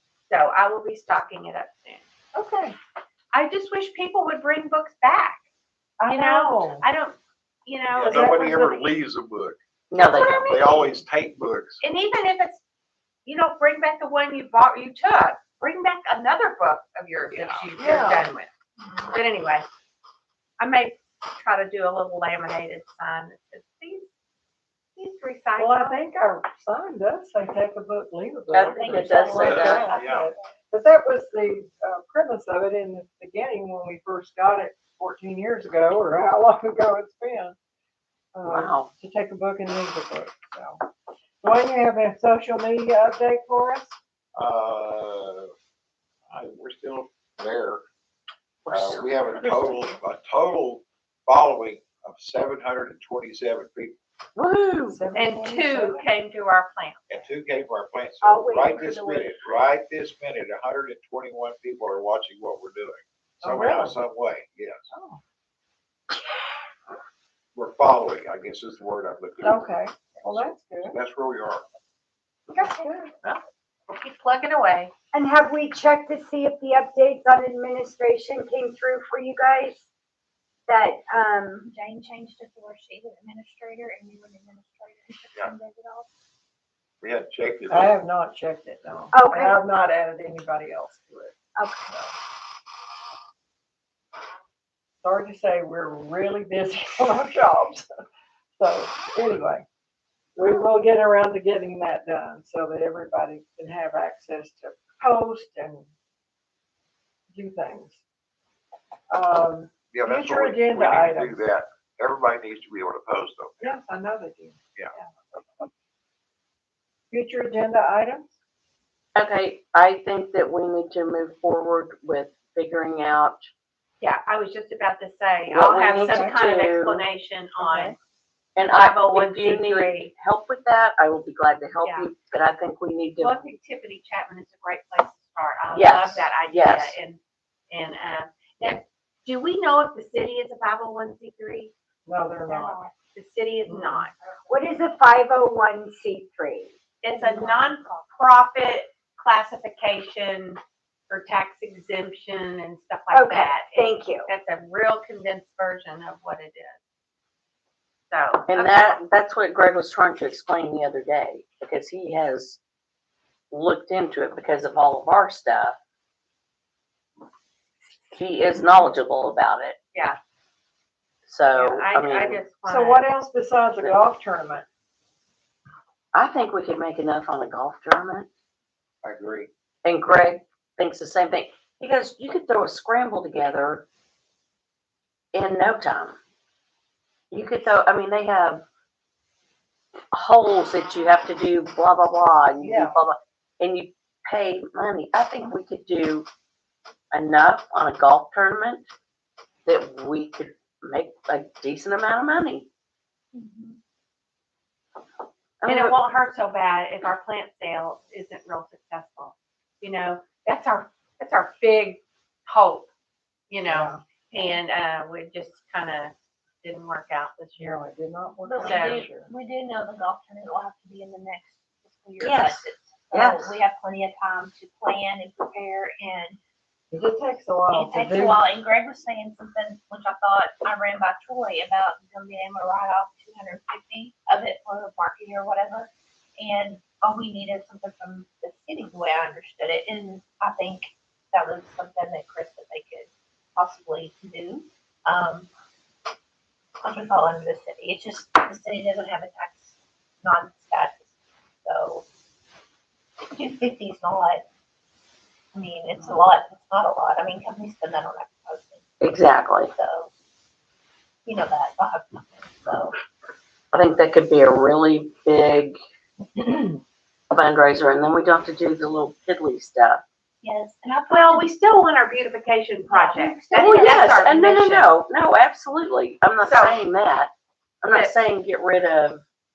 So I will be stocking it up soon. Okay. I just wish people would bring books back. I You know. I don't, you know. Yeah, is that Nobody what- ever leaves a book. No, they What I don't. They always take books. And even if it's, you know, bring back the one you bought, you took, bring back another book of yours that you- you're Yeah. done with. But anyway, I may try to do a little laminated sign that says, please, please Well, I recycle. think our sign does say take a book, leave a book. I think it does say that. Yeah. But that was the uh, premise of it in the beginning when we first got it fourteen years ago or how long ago it's been. uh, Wow. To take a book and leave a book, so. Dwayne, you have a social media update for us? Uh, I, we're still there. We're Uh, still we have a total, a total following of seven hundred and twenty-seven people. Woo. And two came to our plant. And two came from our plant. I'll So Oh, wait right for this the minute, right this minute, hundred and twenty-one people are watching what we're doing. Oh, Somehow, really? some way, yes. Oh. We're following, I guess is the word I'm looking for. Okay, well, that's good. That's where we are. That's good. We'll keep plugging away. And have we checked to see if the updates on administration came through for you guys? That, um, Jane changed it to where she was administrator and you were an administrator. and took Yeah. some days off. We had checked it. I have not checked it, no. Okay. And I've not added anybody else to it. okay, Sorry to say, we're really busy on our jobs. So anyway, we will get around to getting that done so that everybody can have access to post and do things. Um, Yeah, that's Future what we, we need agenda to items. do that. Everybody needs to be able to post them. yes, I know they do. Yeah. Future agenda items? Okay, I think that we need to move forward with figuring out, Yeah, I was just about to say, What I'll we have need some to kind of do- explanation on and I, five oh one if you C need three. help with that, I will be glad to help Yeah. you, but I think we need Well, I to, think Tiffany Chapman is a great place to start. I love Yes, that idea. yes. And, and, um, now, do we know if the city is a five oh one C three? No, they're not. The city is not. what is a five oh one C three? It's a nonprofit classification for tax exemption and stuff like Okay, that. Thank you. That's a real condensed version of what it is. So. and okay. that, that's what Greg was trying to explain the other day, because he has looked into it because of all of our stuff. He is knowledgeable about it. Yeah. Yeah, So, I I, I mean, just wanna. So what else besides the golf tournament? I think we could make enough on a golf tournament. I agree. And Greg thinks the same thing. He goes, you could throw a scramble together in no time. You could throw, I mean, they have holes that you have to do blah, blah, blah, and you do Yeah. blah, blah, and you pay money. I think we could do enough on a golf tournament that we could make a decent amount of money. Mm-hmm. I And mean, it won't hurt so bad if our plant sale isn't real successful. You know, that's our, that's our big hope, you know, and, uh, we just kind of didn't work out this year. No, it did not work But out we Okay. this do, year. we do know the golf tournament will have to be in the next fiscal year. Yes, budget. yes. So we have plenty of time to plan and prepare and It just takes a while It to takes a do. while, and Greg was saying something which I thought I ran by Troy about them being able to write off two hundred fifty of it for marketing or whatever. And all we needed something from the city, the way I understood it, and I think that was something that Chris said they could possibly do. Um, which would fall under the city, it's just, the city doesn't have a tax non-status, so two fifty is not I mean, it's a lot, it's not a lot, I mean, companies spend that on advertising, exactly. so, you know that, I have nothing, so. I think that could be a really big fundraiser, and then we don't have to do the little piddly stuff. Yes, and I put, Well, we still want our beautification project. That's- Oh, that's yes, our and no, no, mission. no, no, absolutely, I'm not So- saying that, I'm not But- saying get rid of,